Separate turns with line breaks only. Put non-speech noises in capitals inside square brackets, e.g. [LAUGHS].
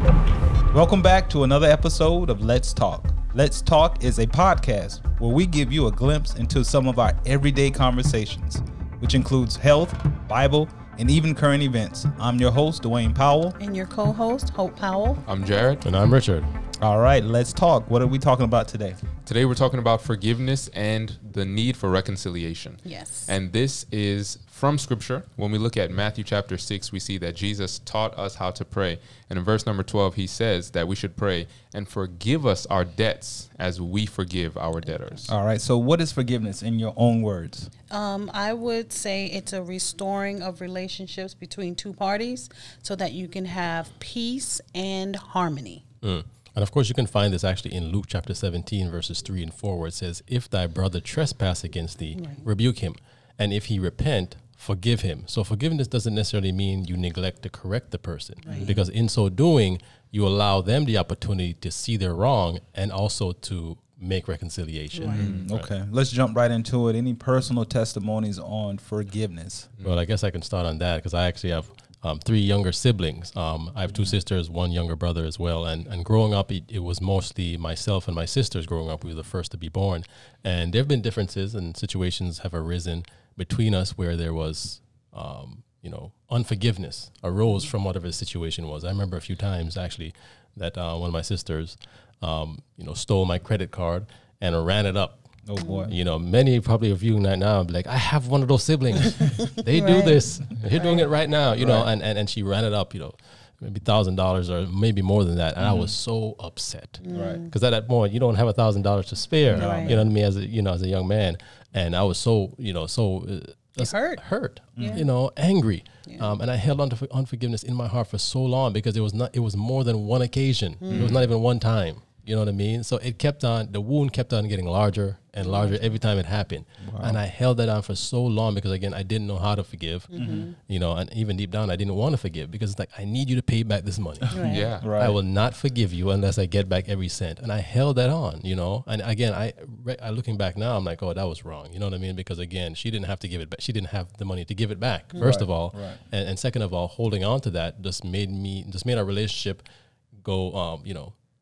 Welcome back to another episode of Let's Talk. Let's Talk is a podcast where we give you a glimpse into some of our everyday conversations, which includes health, Bible, and even current events. I'm your host, Dwayne Powell.
And your co-host, Hope Powell.
I'm Jared.
And I'm Richard.
All right, let's talk. What are we talking about today?
Today we're talking about forgiveness and the need for reconciliation.
Yes.
And this is from scripture. When we look at Matthew chapter 6, we see that Jesus taught us how to pray. And in verse number 12, he says that we should pray and forgive us our debts as we forgive our debtors.
All right, so what is forgiveness in your own words?
Um, I would say it's a restoring of relationships between two parties so that you can have peace and harmony.
Mm. And of course, you can find this actually in Luke chapter 17, verses 3 and 4, where it says, If thy brother trespass against thee, right. rebuke him. And if he repent, forgive him. So forgiveness doesn't necessarily mean you neglect to correct the person, right. because in so doing, you allow them the opportunity to see their wrong and also to make reconciliation.
Right. Mm, okay, right. let's jump right into it. Any personal testimonies on forgiveness?
Well, I guess I can start on that because I actually have um, three younger siblings. Um, I have two sisters, one younger brother as well. And and growing up, it, it, was mostly myself and my sisters growing up. We were the first to be born, and there have been differences and situations have arisen between us where there was. Um, you know, unforgiveness arose from whatever the situation was. I remember a few times actually that uh, one of my sisters, um, you know, stole my credit card and ran it up
Oh boy!
You know, many probably of you right now, like I have one of those siblings. [LAUGHS] they right. do this. They're right. doing it right now. You right. know, and, and and she ran it up. You know, maybe thousand dollars or maybe more than that. And mm-hmm. I was so upset,
right?
Because at that point, you don't have a thousand dollars to spare. Right. You know what I mean? As a, you know, as a young man, and I was so you know so. Uh,
hurt,
hurt, yeah. you know, angry, yeah. um, and I held on to unforgiveness in my heart for so long because it was not. It was more than one occasion. Mm. It was not even one time. You know what I mean? So it kept on, the wound kept on getting larger and larger every time it happened. Wow. And I held that on for so long because, again, I didn't know how to forgive, mm-hmm. you know, and even deep down, I didn't want to forgive because it's like, I need you to pay back this money. [LAUGHS]
Right. Yeah.
Right. I will not forgive you unless I get back every cent. And I held that on, you know. And again, I, I looking back now, I'm like, oh, that was wrong. You know what I mean? Because, again, she didn't have to give it back. She didn't have the money to give it back, first right. of all. And, and second of all, holding on to that just made me, just made our relationship go, um, you know,